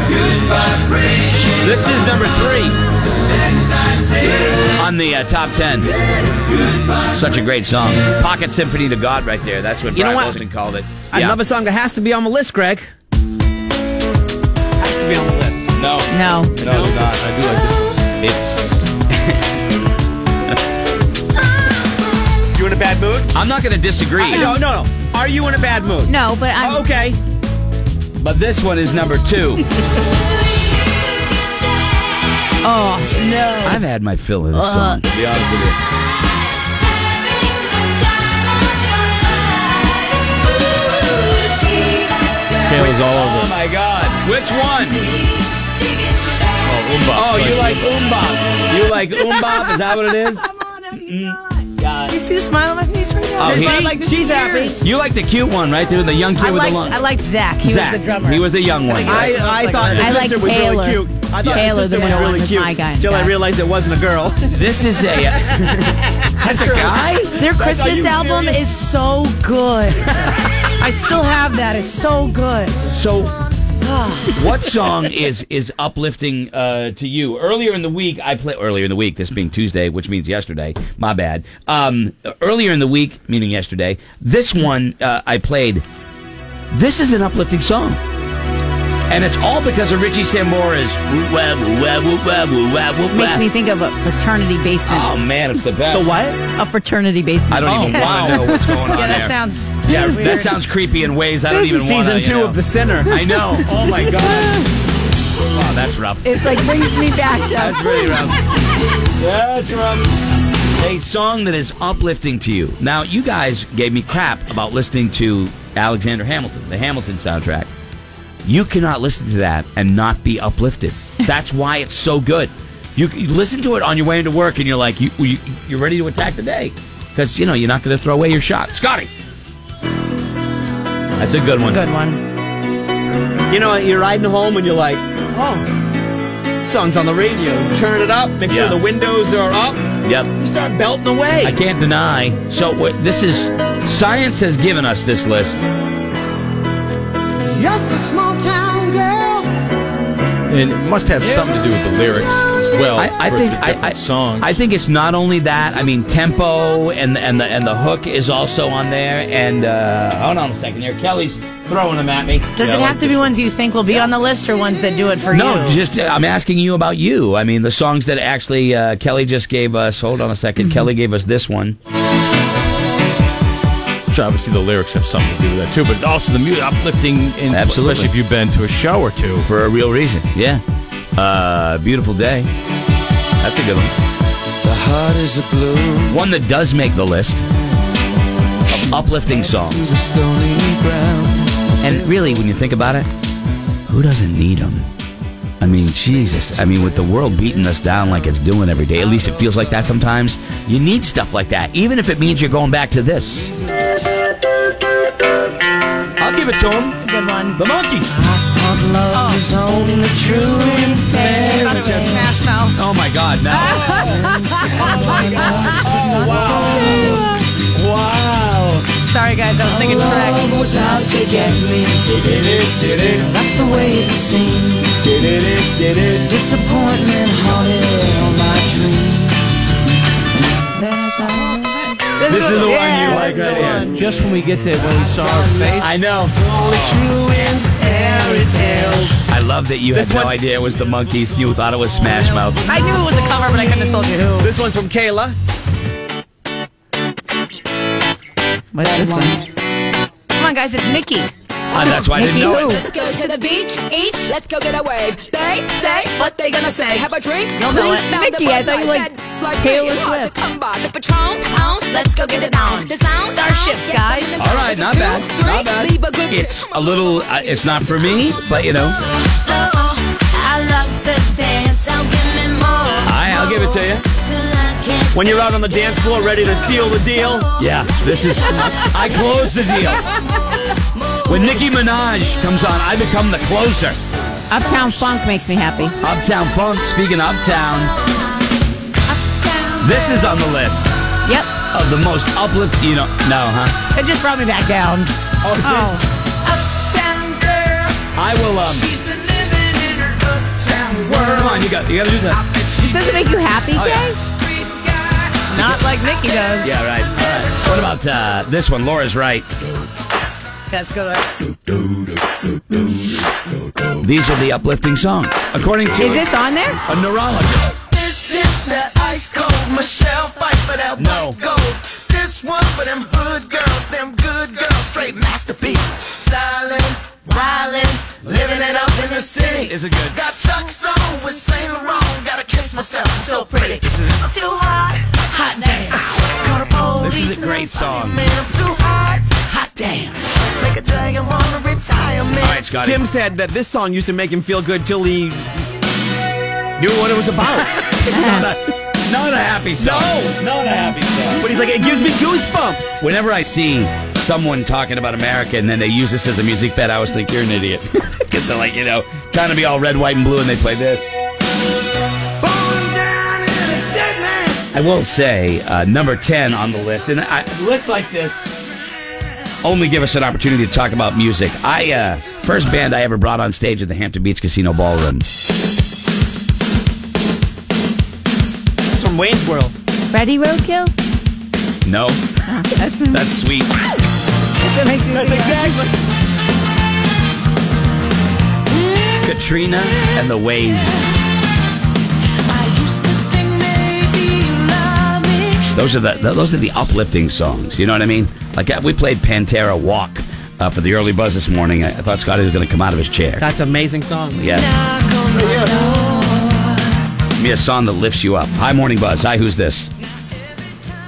This is number three on the uh, top ten. Such a great song. Pocket Symphony to God, right there. That's what You know Brian what? Wilson called it. I love a song that has to be on the list, Greg. Has to be on the list. No, No. no, it's not. I do like this. It's. You in a bad mood? I'm not going to disagree. I, no, no, no. Are you in a bad mood? No, but I'm. Oh, okay. But this one is number two. Oh, no. I've had my fill Uh-huh. of this song. To be honest with you. Taylor's all over. Oh my God! Which one? Oh, you like Umbop? You like Umbop? Is that what it is? You see the smile on my face right now? Oh, That's he- why I like this years. she's happy. You like the cute one, right? The, the young kid I with liked, the long. I liked Zach. He Zach. was the drummer. He was the young one. I, I thought the I like sister was Taylor. really cute. I thought Taylor, the sister the was middle one, really was cute. my guy and Till I guy. realized it wasn't a girl. this is a. That's a guy. Their Christmas you album serious? is so good. I still have that. It's so good. So, what song is is uplifting uh, to you? Earlier in the week, I play earlier in the week. This being Tuesday, which means yesterday. My bad. Um, earlier in the week, meaning yesterday, this one uh, I played. This is an uplifting song, and it's all because of Richie Sambora's. woo wah, woo wah, woo wah, woo wah, woo This makes wah. me think of a fraternity basement. Oh man, it's the best. The what? A fraternity basement. I don't even wow. want to know what's going on Yeah, that there. sounds. yeah, weird. that sounds creepy in ways I don't even want Season to. two of The Sinner. I know. Oh my god. Wow, that's rough. It's like brings me back to. That's really rough. That's rough. A song that is uplifting to you. Now, you guys gave me crap about listening to Alexander Hamilton, the Hamilton soundtrack. You cannot listen to that and not be uplifted. That's why it's so good. You, you listen to it on your way into work, and you're like, you, you you're ready to attack the day because you know you're not going to throw away your shot, Scotty. That's a good one. Good one. You know, you're riding home and you're like, oh, song's on the radio. Turn it up. Make Yeah. sure the windows are up. Yep. You start belting away. I can't deny. So what, this is science has given us this list. Just a small town girl. And it must have something to do with the lyrics as well. I, I Oh, for think the I, I, different songs. I think it's not only that. I mean, tempo and the, and the and the hook is also on there. And uh, hold on a second here, Kelly's throwing them at me. Does Yeah, it like have to be this. ones you think will be on the list or ones that do it for you? No, just uh, I'm asking you about you. I mean, the songs that actually uh, Kelly just gave us. Hold on a 2nd Mm-hmm. Kelly gave us this one. So obviously the lyrics have something to do with that too, but also the music uplifting. And Absolutely. especially if you've been to a show or two. for a real reason. Yeah. Uh, beautiful day. That's a good one. The heart is a blue. One that does make the list of uplifting songs. And really, when you think about it, who doesn't need them? I mean, Jesus. I mean, with the world beating us down like it's doing every day, at least it feels like that sometimes, you need stuff like that, even if it means you're going back to this. I'll give it to him. It's a good one. The Monkeys. Thought it was Smash Mouth. Oh my God, now. Sorry, guys, I was thinking Oh, Shrek. This, is the yeah, one you like this is right the here. one. Just when we get to when we saw our face. I know. I love that you had no idea it was the monkeys. You thought it was Smash Mouth. I knew it was a cover, but I couldn't have told you who. This one's from Kayla. What's this one? Come on, guys, it's Nikki. Uh, that's why I didn't Nikki know it. who? Let's go to the beach, each, let's go get a wave. They say what they gonna say. Have a drink, You'll know clean, it. found a Nikki, bud I thought you light, liked bad blood, Taylor really hard Swift. to come by. The Patron, on, let's go get it on. The sound, Starships, on, yes, guys. the All right, sound. not bad. Two, three, Not bad. Leave a good It's tip. a little, uh, it's not for me, but you know, I, I'll give it to you. When you're out on the dance floor ready to seal the deal. Yeah, this is, I close the deal. When Nicki Minaj comes on, I become the closer. Uptown Funk makes me happy. Uptown Funk, speaking of Uptown, this is on the list Yep. of the most uplift, you know, no, huh? It just brought me back down. Oh, I will. Um, come on, you got, you got to do that. Does it make you happy, Oh, yeah. Kay? not like Nikki does. Yeah, right. All right. What about uh, this one? Laura's right. That's good. These are the uplifting songs, according to Is this on there? a neurologist. This is that ice cold Michelle fight for that No. white gold. This one for them hood girls, them good girls, straight masterpieces. Styling, wildin', living it up in the city. Is it good? Got Chuck's on with Saint Laurent. Gotta kiss myself, I'm so pretty. I'm too hot, hot damn. Call the police This is a and great song. Man, I'm too hot, hot damn. Make a dragon wanna retire, man. All right, Scotty. Tim said that this song used to make him feel good till he knew what it was about. not a happy song. No, not a happy song. but he's like, it gives me goosebumps. Whenever I see someone talking about America and then they use this as a music bed, I always think you're an idiot. Because they're like, you know, kind of be all red, white, and blue, and they play this. Born down in a deadlands. I will say, uh, number 10 on the list, and I, lists like this only give us an opportunity to talk about music. I, uh, first band I ever brought on stage at the Hampton Beach Casino Ballroom. It's from Wayne's World. Ready, Roadkill? No, That's, that that's sweet. makes me feel good. exactly. Katrina and the Waves. Those are the th- those are the uplifting songs. You know what I mean? Like uh, we played Pantera Walk uh, for the early buzz this morning. I, I thought Scotty was going to come out of his chair. That's an amazing song. Yeah. Give me a song that lifts you up. Hi, Morning Buzz. Hi, who's this?